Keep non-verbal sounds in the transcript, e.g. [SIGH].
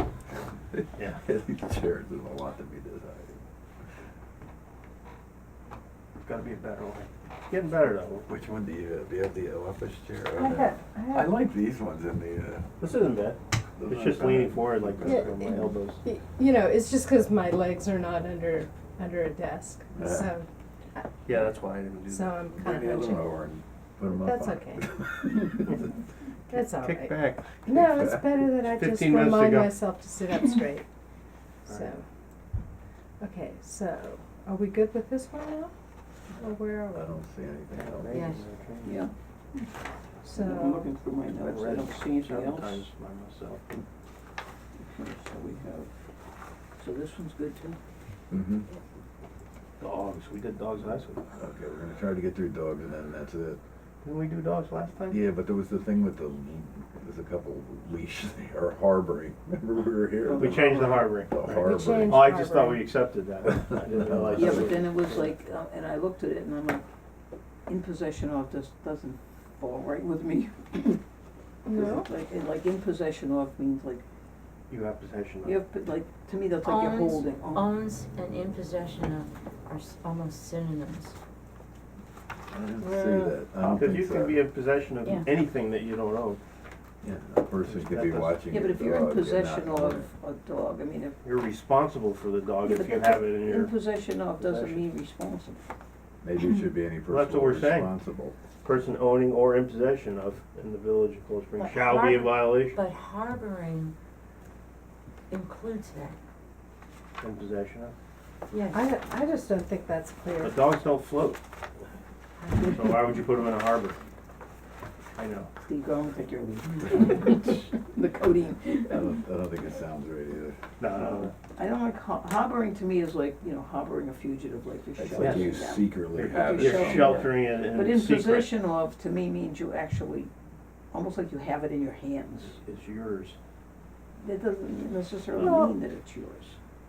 Yeah. These chairs is a lot to be decided. Gotta be a better one. Getting better though. Which one do you have? Do you have the office chair? or I the- have- I have- I like these ones in the, uh. This isn't bad. those It's aren't just bad. leaning forward like Yeah, this on my elbows. Y- You know, it's just because my legs are not under under a desk, Yeah. so Yeah, that's why I didn't do so that. I'm kind Bring the of other one hunching. over and put 'em up That's on okay. it. [LAUGHS] That's all Kick right. back. No, it's better that I just 15 minutes remind ago. myself to sit up [LAUGHS] straight. All so, right. okay, so are we good with this one now? Or where I are don't see anything else. Yes. Okay. Yeah, we? I'm So, looking through my notes, I don't see anything else. Sometimes by myself. Okay, So we have, so this one's good too? Mm-hmm. Dogs, we did dogs last week. Okay, we're gonna try to get through dogs and then that's it. Didn't we do dogs last time? Yeah, but there was the thing with the, there's a couple leash [LAUGHS] or harboring. Remember we were here? We changed the harboring. The harboring. changed- Oh, I just thought we accepted [LAUGHS] that. I didn't realize. Yeah, that but we- then it was like, uh, and I looked at it and I'm like, in possession of just doesn't fall right with me. [LAUGHS] 'Cause no, it's Like, and like in possession of means like, You have possession of. you have, but like, to me, that's like you're Owns- holding on. Owns and in possession of are s- almost synonyms. I didn't see that. I don't Cause think you so. can be in possession of Yeah. anything that you don't own. Yeah, a person could be That doesn't- watching. Yeah, but a if you're in dog, not possession owning of it. a dog, I mean, if. You're responsible for the dog yeah, if but you that's- have it in your In possession of doesn't possession. mean responsible. Maybe it should be any Well, that's person what we're saying. responsible. person owning or in possession of in the village of Cold Spring But shall be a harbor- violation. But harboring includes that, In possession of. yes. I, I just don't think that's clear. But dogs don't float, so why would you put them in a harbor? I know. Steve, I don't think you're leaving. [LAUGHS] The codeine. I [LAUGHS] don't, I don't think it sounds right either. No, no, no. I don't like, har- harboring to me is like, you know, harboring a fugitive, like you're It's sheltering like them. you secretly You're- have it You're somewhere. sheltering it in secret. But in possession of, to me, means you actually, almost like you have it in your hands. It's yours. That doesn't necessarily Well- mean that it's yours.